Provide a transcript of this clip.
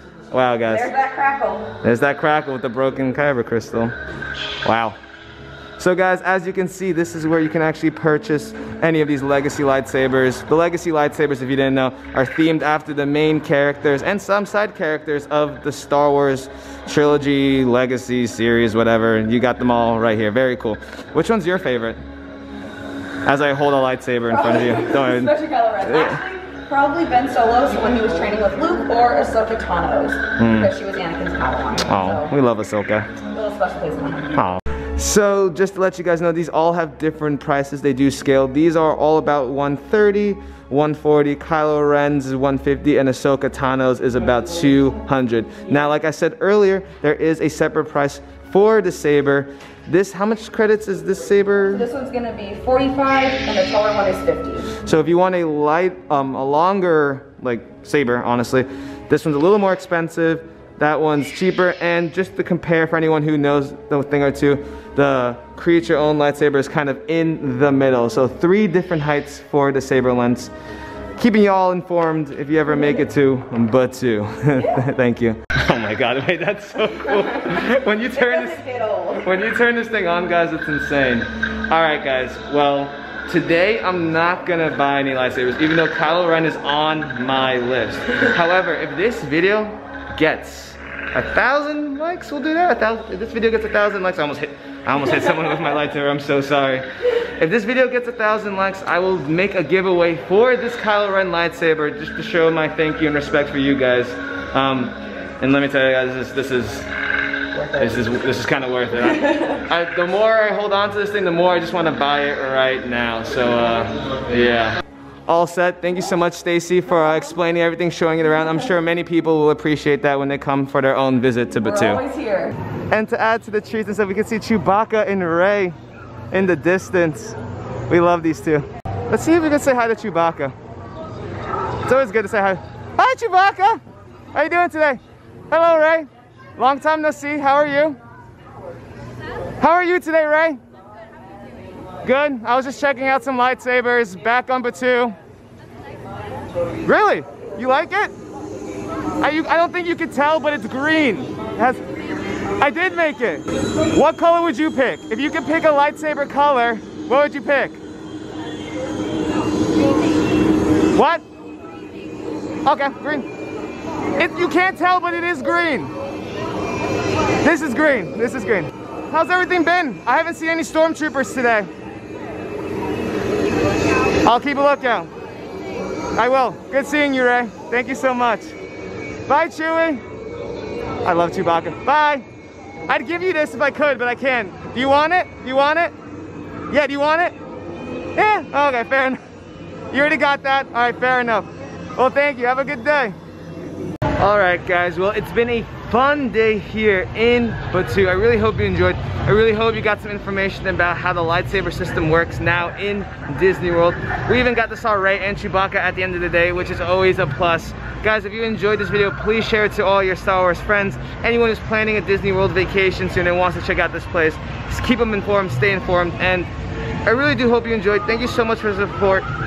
wow, guys. There's that crackle. There's that crackle with the broken kyber crystal. Wow. So guys, as you can see, this is where you can actually purchase any of these legacy lightsabers. The legacy lightsabers, if you didn't know, are themed after the main characters and some side characters of the Star Wars trilogy, legacy, series, whatever. You got them all right here. Very cool. Which one's your favorite? As I hold a lightsaber in front of you. Don't Especially Kylo Ren. Yeah. Actually, probably Ben Solo's when he was training with Luke or Ahsoka Tano's hmm. because she was Anakin's Padawan. Oh, So, we love Ahsoka. a little special place in my heart. So just to let you guys know, these all have different prices. They do scale. These are all about 130, 140. Kylo Ren's is 150, and Ahsoka Tano's is about 200. Now, like I said earlier, there is a separate price for the saber. This, how much credits is this saber? This one's gonna be 45 and the taller one is 50. So if you want a light, um, a longer like saber, honestly, this one's a little more expensive. That one's cheaper. And just to compare for anyone who knows the thing or two, the create your own lightsaber is kind of in the middle. So three different heights for the saber lengths. Keeping you all informed if you ever make it to Batuu. Thank you. Oh my god, wait, that's so cool. when you turn this when you turn this thing on, guys, it's insane. All right, guys. Well, today I'm not gonna buy any lightsabers, even though Kylo Ren is on my list. However, if this video gets a thousand likes, we'll do that. A thousand, if this video gets a thousand likes, I almost hit, I almost hit someone with my lightsaber. I'm so sorry. If this video gets a thousand likes, I will make a giveaway for this Kylo Ren lightsaber just to show my thank you and respect for you guys. Um, and let me tell you guys, this, this is this is this is kind of worth it. I, I, the more I hold on to this thing, the more I just want to buy it right now. So uh, yeah. All set. Thank you so much, Stacy, for uh, explaining everything, showing it around. I'm sure many people will appreciate that when they come for their own visit to Batuu. We're always here. And to add to the trees and stuff, we can see Chewbacca and Rey in the distance. We love these two. Let's see if we can say hi to Chewbacca. It's always good to say hi. Hi, Chewbacca. How you doing today? Hello, Rey. Long time no see. How are you? How are you today, Rey? Good. I was just checking out some lightsabers back on Batuu. Really? You like it? I, you, I don't think you could tell, but it's green. It has, I did make it. What color would you pick? If you could pick a lightsaber color, what would you pick? What? Okay, green. It, you can't tell, but it is green. This is green. This is green. How's everything been? I haven't seen any stormtroopers today. I'll keep a lookout. I will. Good seeing you, Rey. Thank you so much. Bye, Chewie. I love Chewbacca. Bye. I'd give you this if I could, but I can't. Do you want it? Do you want it? Yeah, do you want it? Yeah? Okay, fair enough. You already got that? All right, fair enough. Well, thank you. Have a good day. All right, guys. Well, it's been a fun day here in Batuu. I really hope you enjoyed. I really hope you got some information about how the lightsaber system works now in Disney World. We even got to saw Rey and Chewbacca at the end of the day, which is always a plus. Guys, if you enjoyed this video, please share it to all your Star Wars friends. Anyone who's planning a Disney World vacation soon and wants to check out this place, just keep them informed, stay informed, and I really do hope you enjoyed. Thank you so much for the support.